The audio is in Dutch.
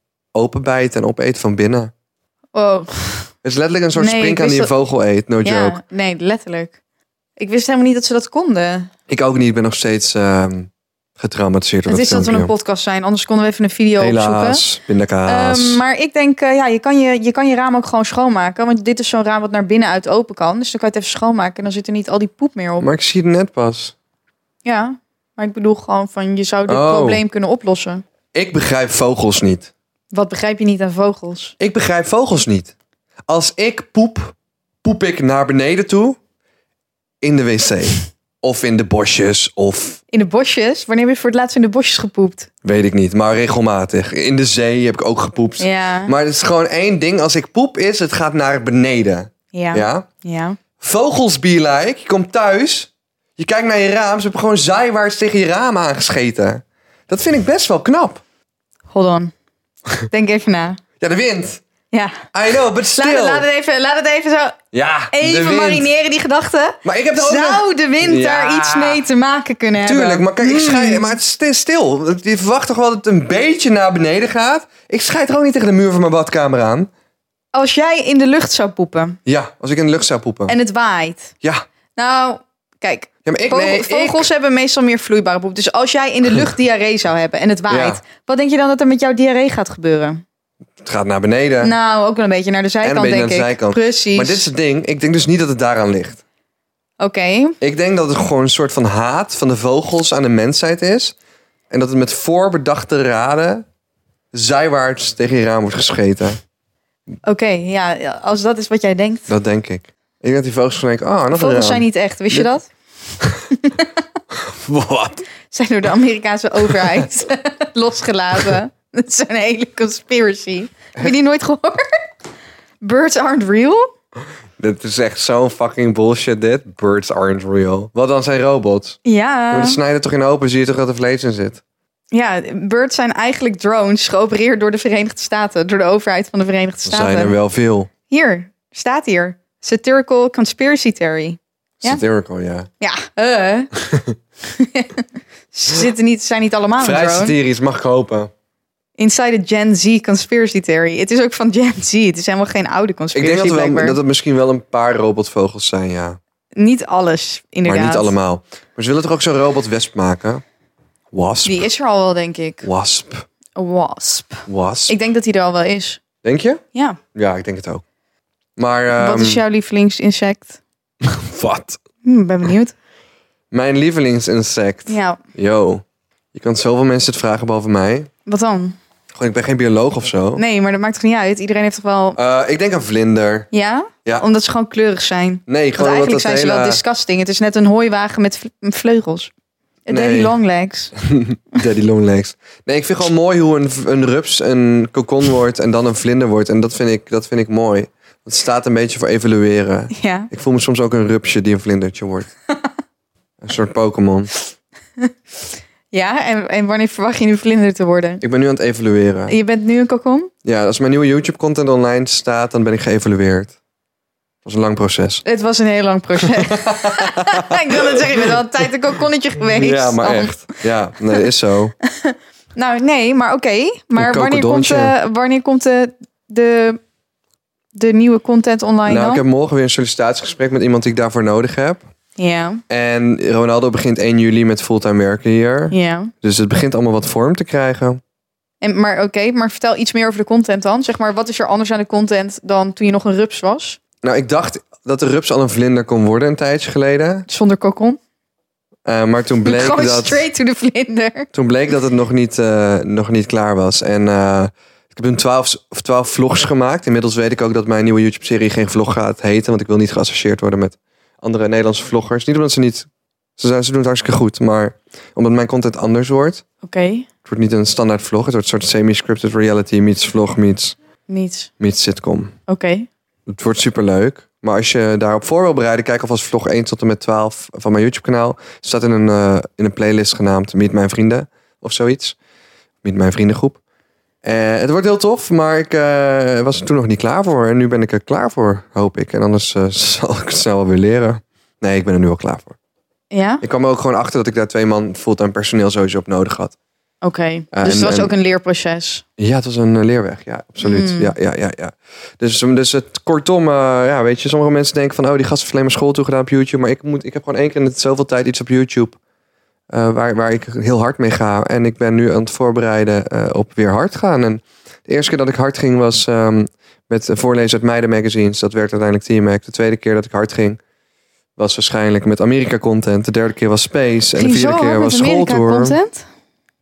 openbijten en opeten van binnen. Oh, Het is letterlijk een soort Nee, ik springhaan die een wist vogel eet, no ja. joke. Nee, letterlijk. Ik wist helemaal niet dat ze dat konden. Ik ook niet, ik ben nog steeds ehm, getraumatiseerd door het dat is dat we een filmpje. podcast zijn, anders konden we even een video opzoeken. Helaas, pindakaas. Ehm, maar ik denk, eh, ja, je kan je, je kan je raam ook gewoon schoonmaken. Want dit is zo'n raam wat naar binnen uit open kan. Dus dan kan je het even schoonmaken en dan zit er niet al die poep meer op. maar ik zie het net pas. Ja, maar ik bedoel gewoon van, je zou dit Oh. probleem kunnen oplossen. Ik begrijp vogels niet. Wat begrijp je niet aan vogels? Ik begrijp vogels niet. Als ik poep, poep ik naar beneden toe in de wc. of in de bosjes, of In de bosjes? Wanneer heb je voor het laatst in de bosjes gepoept? weet ik niet, maar regelmatig. In de zee heb ik ook gepoept. Ja, Maar het is gewoon één ding. Als ik poep is, het gaat naar beneden. ja, ja. ja? Vogels be like. Je komt thuis. Je kijkt naar je raam. Ze hebben gewoon zijwaarts tegen je raam aangescheten. Dat vind ik best wel knap. Hold on. Denk even na. Ja, de wind. Ja. I Laat, know, but het- still. laat, het even, laat het even zo Ja, de even wind. marineren, die gedachten. Maar ik heb er ook nog... Zou de wind daar Ja. iets mee te maken kunnen hebben? Tuurlijk, maar kijk, ik Mm. schij... Maar het is sti- stil. Je verwacht toch wel dat het een beetje naar beneden gaat? Ik schijt er ook niet tegen de muur van mijn badkamer aan. Als jij in de lucht zou poepen Ja, als ik in de lucht zou poepen. en het waait. Ja. Nou, kijk, ja, maar ik... vogel- Nee, ik... vogels hebben meestal meer vloeibare poep. Dus als jij in de lucht diarree zou hebben en het waait, Ja. wat denk je dan dat er met jouw diarree gaat gebeuren? Het gaat naar beneden. Nou, ook wel een beetje naar de zijkant, beetje denk naar de ik. zijkant. Precies. Maar dit is het ding. Ik denk dus niet dat het daaraan ligt. Oké, Ik denk dat het gewoon een soort van haat van de vogels aan de mensheid is. En dat het met voorbedachte raden zijwaarts tegen je raam wordt gescheten. oké. ja, als dat is wat jij denkt. Dat denk ik. Ik denk dat die vogels gewoon denken, ah, nog Vogels zijn een niet echt, wist je Dit- dat? raam. Wat? zijn door de Amerikaanse overheid losgelaten. Dat is een hele conspiracy. Heb je die nooit gehoord? Birds aren't real? Dit is echt zo'n fucking bullshit dit. Birds aren't real. Wat dan zijn robots? Ja. We snijden toch in open, zie je toch dat er vlees in zit? ja, birds zijn eigenlijk drones, geopereerd door de Verenigde Staten, door de overheid van de Verenigde Er Staten. zijn er wel veel. Hier, staat hier. Satirical conspiracy theory. Ja? Satirical, ja. Ja, eh. Ze zitten niet, zijn niet allemaal een Vrij drone. satirisch, mag ik hopen. Inside the Gen Z conspiracy theory. Het is ook van Gen Z. Het is helemaal geen oude Ik conspiracy denk dat, er wel, blijkbaar. dat het misschien wel een paar robotvogels zijn, ja. Niet alles, inderdaad. Maar niet allemaal. Maar ze willen toch ook zo'n robotwesp maken? Wasp. Die is er al wel, denk ik. Wasp. Een wasp. Wasp. Ik denk dat die er al wel is. Denk je? Ja. Ja, ik denk het ook. Maar ehm, Wat is jouw lievelingsinsect? wat? Hm, ben benieuwd. Mijn lievelingsinsect. Ja, Yo. Je kan zoveel mensen het vragen boven mij. wat dan? Gewoon, ik ben geen bioloog of zo. Nee, maar dat maakt toch niet uit? Iedereen heeft toch wel... Eh, ik denk een vlinder. Ja? Ja. Omdat ze gewoon kleurig zijn. Nee, Want gewoon omdat eigenlijk dat zijn hele... ze wel disgusting. Het is net een hooiwagen met vle- vleugels. Een Nee. Daddy long legs. Daddy long legs. Nee, ik vind gewoon mooi hoe een, een rups een kokon wordt en dan een vlinder wordt. En dat vind ik, dat vind ik mooi. Dat staat een beetje voor evolueren. Ja. Ik voel me soms ook een rupsje die een vlindertje wordt. een soort Pokémon. Ja, en, en wanneer verwacht je nu vlinder te worden? Ik ben nu aan het evolueren. Je bent nu een kokon? Ja, als mijn nieuwe YouTube-content online staat, dan ben ik geëvalueerd. Dat was een lang proces. Het was een heel lang proces. ik wil het zeggen, je bent al een tijd een kokonnetje geweest. Ja, maar Dan. echt. Ja, nee, dat is zo. Nou, nee, maar oké. Maar Een wanneer komt, kokodontje. eh, wanneer komt eh, de, de nieuwe content online Nou, ik dan? heb morgen weer een sollicitatiegesprek met iemand die ik daarvoor nodig heb. Ja, En Ronaldo begint 1 juli met fulltime werken hier. ja. Dus het begint allemaal wat vorm te krijgen. En, maar oké, maar vertel iets meer over de content dan. Zeg maar, wat is er anders aan de content dan toen je nog een rups was? Nou, ik dacht dat de rups al een vlinder kon worden een tijdje geleden. Zonder kokon. Eh, maar toen bleek, Gewoon dat, straight to the vlinder. toen bleek dat het nog niet, eh, nog niet klaar was. En eh, ik heb toen 12, s- of 12 vlogs gemaakt. Inmiddels weet ik ook dat mijn nieuwe YouTube-serie geen vlog gaat heten. Want ik wil niet geassocieerd worden met andere Nederlandse vloggers. Niet omdat ze niet... Ze, zijn, ze doen het hartstikke goed. Maar omdat mijn content anders wordt. Oké, Het wordt niet een standaard vlog. Het wordt een soort semi-scripted reality meets vlog meets, niets. meets sitcom. Oké. Het wordt superleuk. Maar als je daarop voor wil bereiden, kijk alvast vlog 1 tot en met 12 van mijn YouTube-kanaal. Het staat in een, eh, in een playlist genaamd Meet Mijn Vrienden of zoiets. Meet Mijn Vriendengroep. Eh, het wordt heel tof, maar ik eh, was er toen nog niet klaar voor. En nu ben ik er klaar voor, hoop ik. En anders eh, zal ik het snel wel weer leren. Nee, ik ben er nu al klaar voor. Ja, oké. Ik kwam er ook gewoon achter dat ik daar twee man fulltime personeel sowieso op nodig had. dus het en- was en- ook een leerproces. Ja, het was een eh, leerweg. Ja, absoluut. Mm. Ja, ja, ja, ja. Dus, dus het, kortom, eh, ja, weet je, sommige mensen denken van, oh, die gast heeft alleen maar school toegedaan op YouTube. Maar ik, moet, ik heb gewoon één keer in het zoveel tijd iets op YouTube eh, waar, waar ik heel hard mee ga. En ik ben nu aan het voorbereiden eh, op weer hard gaan. En de eerste keer dat ik hard ging was ehm, met een voorlezen uit Meiden Magazines. Dat werd uiteindelijk Team Mac. De tweede keer dat ik hard ging was waarschijnlijk met Amerika content. De derde keer was Space. En de Ging zo vierde hard keer met was Amerika schooltour. Ja, content?